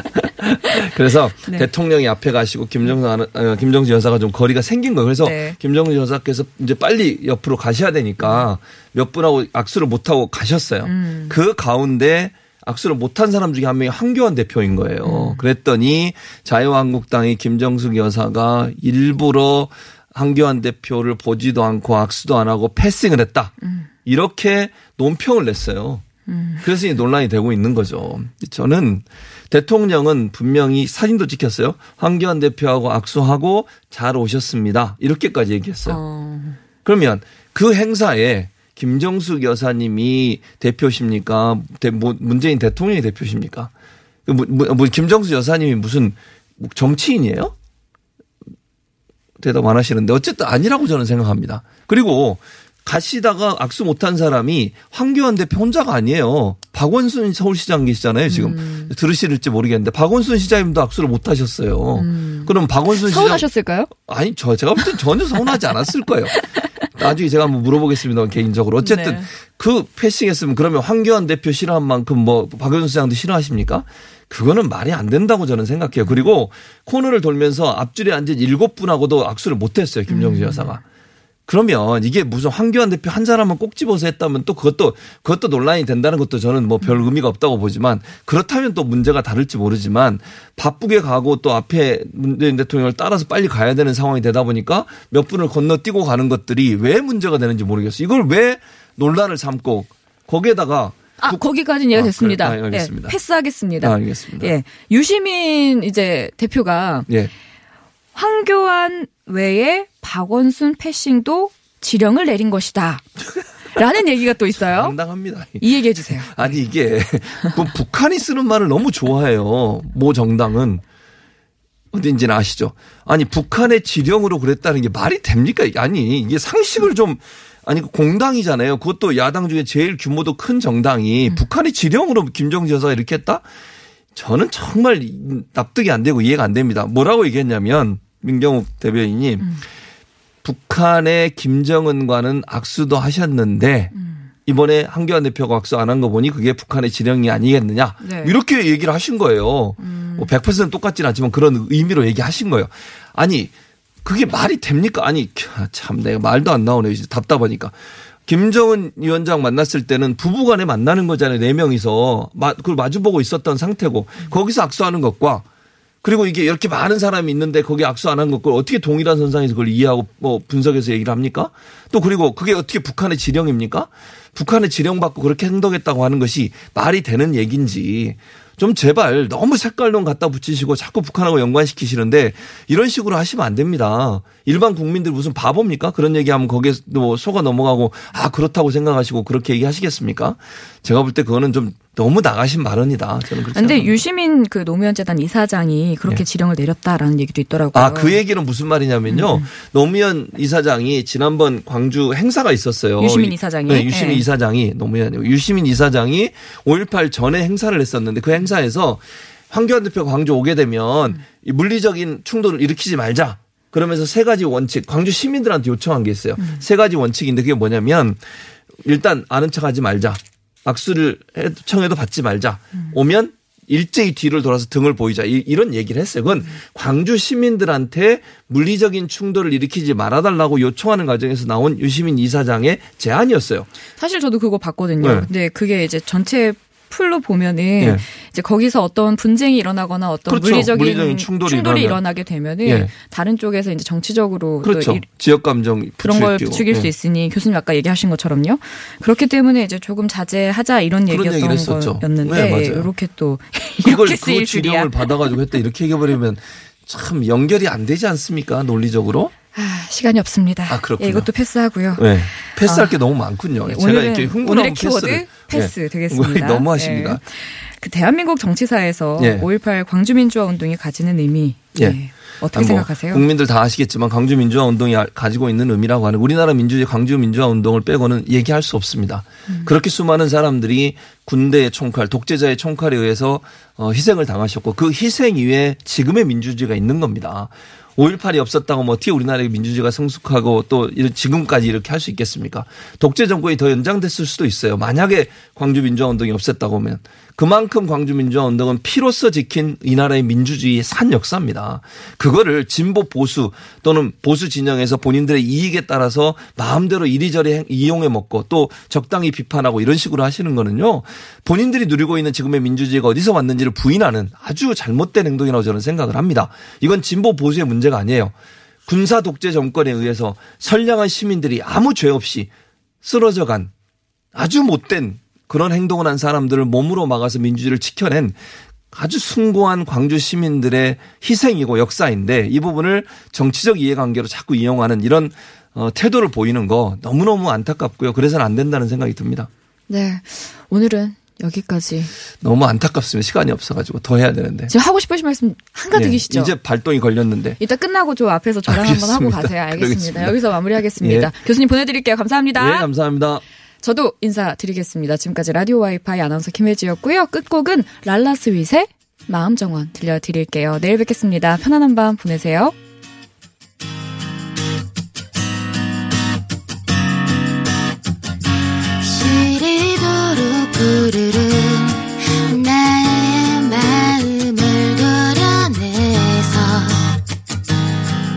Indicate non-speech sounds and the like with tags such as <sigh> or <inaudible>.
그래서 네. 대통령이 앞에 가시고 김정수 어, 김정수 여사가 좀 거리가 생긴 거예요. 그래서 네. 김정수 여사께서 이제 빨리 옆으로 가셔야 되니까 몇 분하고 악수를 못 하고 가셨어요. 음. 그 가운데 악수를 못한 사람 중에 한 명이 황교안 대표인 거예요. 음. 그랬더니 자유한국당의 김정숙 여사가 일부러 황교안 대표를 보지도 않고 악수도 안 하고 패싱을 했다. 음. 이렇게 논평을 냈어요. 음. 그래서 이 논란이 되고 있는 거죠. 저는 대통령은 분명히 사진도 찍혔어요. 황교안 대표하고 악수하고 잘 오셨습니다. 이렇게까지 얘기했어요. 어. 그러면 그 행사에 김정숙 여사님이 대표십니까? 뭐 문재인 대통령이 대표십니까? 그 뭐, 뭐, 뭐 김정숙 여사님이 무슨 정치인이에요? 대답 안 하시는데 어쨌든 아니라고 저는 생각합니다. 그리고 가시다가 악수 못한 사람이 황교안 대표 혼자가 아니에요. 박원순 서울시장 계시잖아요. 지금 음. 들으실지 모르겠는데 박원순 시장님도 악수를 못 하셨어요. 음. 그럼 박원순 시장 서운하셨을까요? 아니 저 제가 볼 땐 전혀 서운하지 않았을 거예요. <laughs> 나중에 제가 한번 물어보겠습니다. 개인적으로. 어쨌든 네. 그 패싱했으면 그러면 황교안 대표 싫어한 만큼 뭐 박영수 시장도 싫어하십니까? 그거는 말이 안 된다고 저는 생각해요. 그리고 코너를 돌면서 앞줄에 앉은 일곱 분하고도 악수를 못 했어요. 김정지 음. 여사가. 그러면 이게 무슨 황교안 대표 한 사람만 꼭 집어서 했다면 또 그것도 그것도 논란이 된다는 것도 저는 뭐 별 의미가 없다고 보지만 그렇다면 또 문제가 다를지 모르지만 바쁘게 가고 또 앞에 문재인 대통령을 따라서 빨리 가야 되는 상황이 되다 보니까 몇 분을 건너뛰고 가는 것들이 왜 문제가 되는지 모르겠어요. 이걸 왜 논란을 삼고 거기에다가 아, 국... 거기까지는 이해가 아, 됐습니다. 그래, 아, 알겠습니다. 네, 패스하겠습니다. 아, 알겠습니다. 예. 유시민 이제 대표가 예. 황교안 외에 박원순 패싱도 지령을 내린 것이다. 라는 얘기가 또 있어요. 당당합니다. 이 얘기 해 주세요. 아니 이게 뭐 북한이 쓰는 말을 너무 좋아해요. 모 정당은 어딘지는 아시죠? 아니 북한의 지령으로 그랬다는 게 말이 됩니까? 아니 이게 상식을 좀 아니 그 공당이잖아요. 그것도 야당 중에 제일 규모도 큰 정당이 음. 북한의 지령으로 김정지 여사가 이렇게 했다? 저는 정말 납득이 안 되고 이해가 안 됩니다. 뭐라고 얘기했냐면 민경욱 대변인이 음. 북한의 김정은과는 악수도 하셨는데 음. 이번에 한교안 대표가 악수 안 한 거 보니 그게 북한의 지령이 아니겠느냐 네. 이렇게 얘기를 하신 거예요. 음. 뭐100% 똑같지는 않지만 그런 의미로 얘기하신 거예요. 아니 그게 말이 됩니까? 아니 참 내가 말도 안 나오네 이제 답답하니까. 김정은 위원장 만났을 때는 부부간에 만나는 거잖아요. 네 명이서 그걸 마주보고 있었던 상태고 거기서 악수하는 것과 그리고 이게 이렇게 많은 사람이 있는데 거기 악수 안한 것걸 어떻게 동일한 선상에서 그걸 이해하고 뭐 분석해서 얘기를 합니까? 또 그리고 그게 어떻게 북한의 지령입니까? 북한의 지령받고 그렇게 행동했다고 하는 것이 말이 되는 얘기인지 좀 제발 너무 색깔론 갖다 붙이시고 자꾸 북한하고 연관시키시는데 이런 식으로 하시면 안 됩니다. 일반 국민들 무슨 바보입니까? 그런 얘기하면 거기에 뭐 속아 넘어가고 아 그렇다고 생각하시고 그렇게 얘기하시겠습니까? 제가 볼 때 그거는 좀 너무 나가신 발언이다. 저는 그렇게 근데 생각합니다. 유시민 그 노무현 재단 이사장이 그렇게 네. 지령을 내렸다라는 얘기도 있더라고요. 아, 그 얘기는 무슨 말이냐면요. 음. 노무현 이사장이 지난번 광주 행사가 있었어요. 유시민 이- 이사장이? 네, 유시민 네. 이사장이 노무현 유시민 이사장이 5.18 전에 행사를 했었는데 그 행사에서 황교안 대표 광주 오게 되면 음. 이 물리적인 충돌을 일으키지 말자. 그러면서 세 가지 원칙, 광주 시민들한테 요청한 게 있어요. 음. 세 가지 원칙인데 그게 뭐냐면 일단 아는 척 하지 말자. 악수를 해- 청해도 받지 말자. 음. 오면 일제히 뒤를 돌아서 등을 보이자. 이, 런 얘기를 했어요. 그건 광주 시민들한테 물리적인 충돌을 일으키지 말아달라고 요청하는 과정에서 나온 유시민 이사장의 제안이었어요. 사실 저도 그거 봤거든요. 네. 근데 그게 이제 전체 풀로 보면은 예. 이제 거기서 어떤 분쟁이 일어나거나 어떤 그렇죠. 물리적인, 물리적인 충돌이 일어나면. 일어나게 되면은 예. 다른 쪽에서 이제 정치적으로 또 그렇죠. 이- 지역 감정 그런 걸. 부추길 수 예. 있으니 교수님 아까 얘기하신 것처럼요. 그렇기 때문에 이제 조금 자제하자 이런 얘기였던. 거였는데 네. 이렇게 또 그걸 이렇게 그 쓰일 줄이야. 지령을 받아가지고 했다 이렇게 얘기해버리면 참 연결이 안 되지 않습니까 논리적으로? 아, 시간이 없습니다. 아, 그렇군요. 예, 이것도 패스하고요. 네. 패스할 아. 게 너무 많군요. 제가 오늘은 이렇게 흥분하고 키워드 패스를. 패스 네. <laughs> 되겠습니다. 너무 하십니다. 예. 그 대한민국 정치사에서 예. 5.18 광주민주화 운동이 가지는 의미 예. 예. 어떻게 뭐 생각하세요? 국민들 다 아시겠지만 광주 민주화 운동이 아- 가지고 있는 의미라고 하는 우리나라 민주주의 광주 민주화 운동을 빼고는 얘기할 수 없습니다. 음. 그렇게 수많은 사람들이 군대의 총칼, 독재자의 총칼에 의해서 어, 희생을 당하셨고 그 희생 이후에 지금의 민주주의가 있는 겁니다. 5.18이 없었다고 뭐 어떻게 우리나라의 민주주의가 성숙하고 또 지금까지 이렇게 할 수 있겠습니까? 독재 정권이 더 연장됐을 수도 있어요. 만약에 광주 민주화 운동이 없었다고 하면 그만큼 광주 민주화 운동은 피로써 지킨 이 나라의 민주주의의 산 역사입니다. 그거를 진보 보수 또는 보수 진영에서 본인들의 이익에 따라서 마음대로 이리저리 행- 이용해 먹고 또 적당히 비판하고 이런 식으로 하시는 거는요. 본인들이 누리고 있는 지금의 민주주의가 어디서 왔는지를 부인하는 아주 잘못된 행동이라고 저는 생각을 합니다. 이건 진보 보수의 문제 가 아니에요. 군사 독재 정권에 의해서 선량한 시민들이 아무 죄 없이 쓰러져 간 아주 못된 그런 행동을 한 사람들을 몸으로 막아서 민주주의를 지켜낸 아주 숭고한 광주 시민들의 희생이고 역사인데 이 부분을 정치적 이해관계로 자꾸 이용하는 이런 어, 태도를 보이는 거 너무너무 안타깝고요. 그래서는 안 된다는 생각이 듭니다. 네. 오늘은 여기까지. 너무 안타깝습니다. 시간이 없어가지고 더 해야 되는데. 지금 하고 싶으신 말씀 한가득이시죠? 예, 이제 발동이 걸렸는데. 이따 끝나고 저 앞에서 저랑 한번 하고. 가세요. 알겠습니다. 그러겠습니다. 여기서 마무리하겠습니다. 예. 교수님 보내드릴게요. 감사합니다. 예, 감사합니다. 저도 인사드리겠습니다. 지금까지 라디오 와이파이 아나운서 김혜지였고요. 끝곡은 랄라 스윗의 마음정원 들려드릴게요. 내일 뵙겠습니다. 편안한 밤 보내세요. 뚜르르